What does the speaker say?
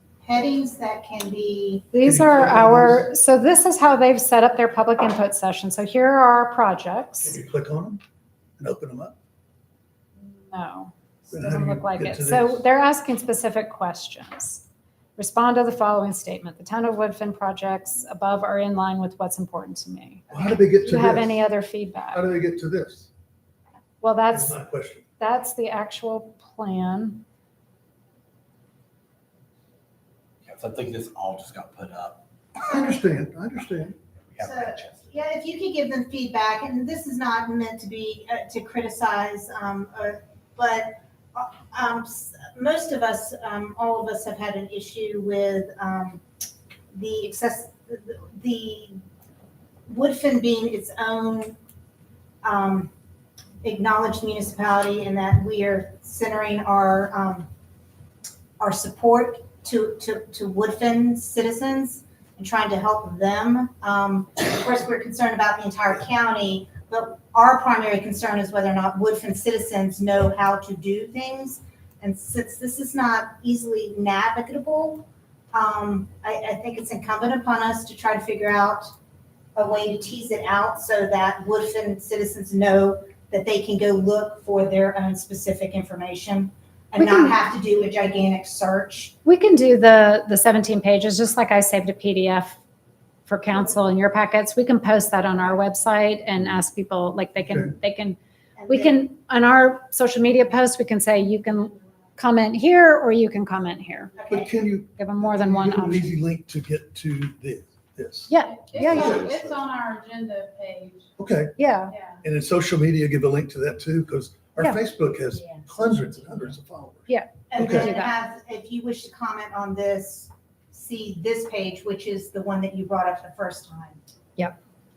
headings that can be, These are our, so this is how they've set up their public input session. So here are our Can projects. you click on them and open them up? No, Then how do doesn't you look like get it. to So this? they're asking specific questions. Respond to the following statement. The town of Woodfin projects above are in line with what's important to me. Well, How do they get Do to you have any this? other How feedback? do they get to this? Well, that's, My question. that's the actual plan. So I think this all just got put up. I understand, I understand. We haven't had a chance. yeah, if you could give them feedback, and this is not meant to be, uh, to criticize, um, uh, but uh, um, s- most of us, um, all of us have had an issue with um, the excess, the- the Woodfin being its own um, acknowledged municipality and that we are centering our, um, our support to, to, to Woodfin citizens and trying to help them. Um, Of course, we're concerned about the entire county, but our primary concern is whether or not Woodfin citizens know how to do things. And since this is not easily navigable, um, I, I think it's incumbent upon us to try to figure out a way to tease it out so that Woodfin citizens know that they can go look for their own specific information and We can- not have to do a gigantic search. We can do the, the 17 pages, just like I saved a PDF for council in your packets. We can post that on our website and ask people, like, they can, they can, and we then- can, on our social media posts, we can say, you can comment here, or you can comment here. Okay. But can you? Give them more than one give them An option. easy link to get to this, this. Yeah, yeah, It's yeah. on- It's on our agenda page, Okay, Yeah, yeah. and in social media, give a link to that too, because our Yeah. Facebook has Yeah. hundreds and hundreds of followers. And Okay. then Do that. have, if you wish to comment on this, see this page, which is the one that you brought up the first time.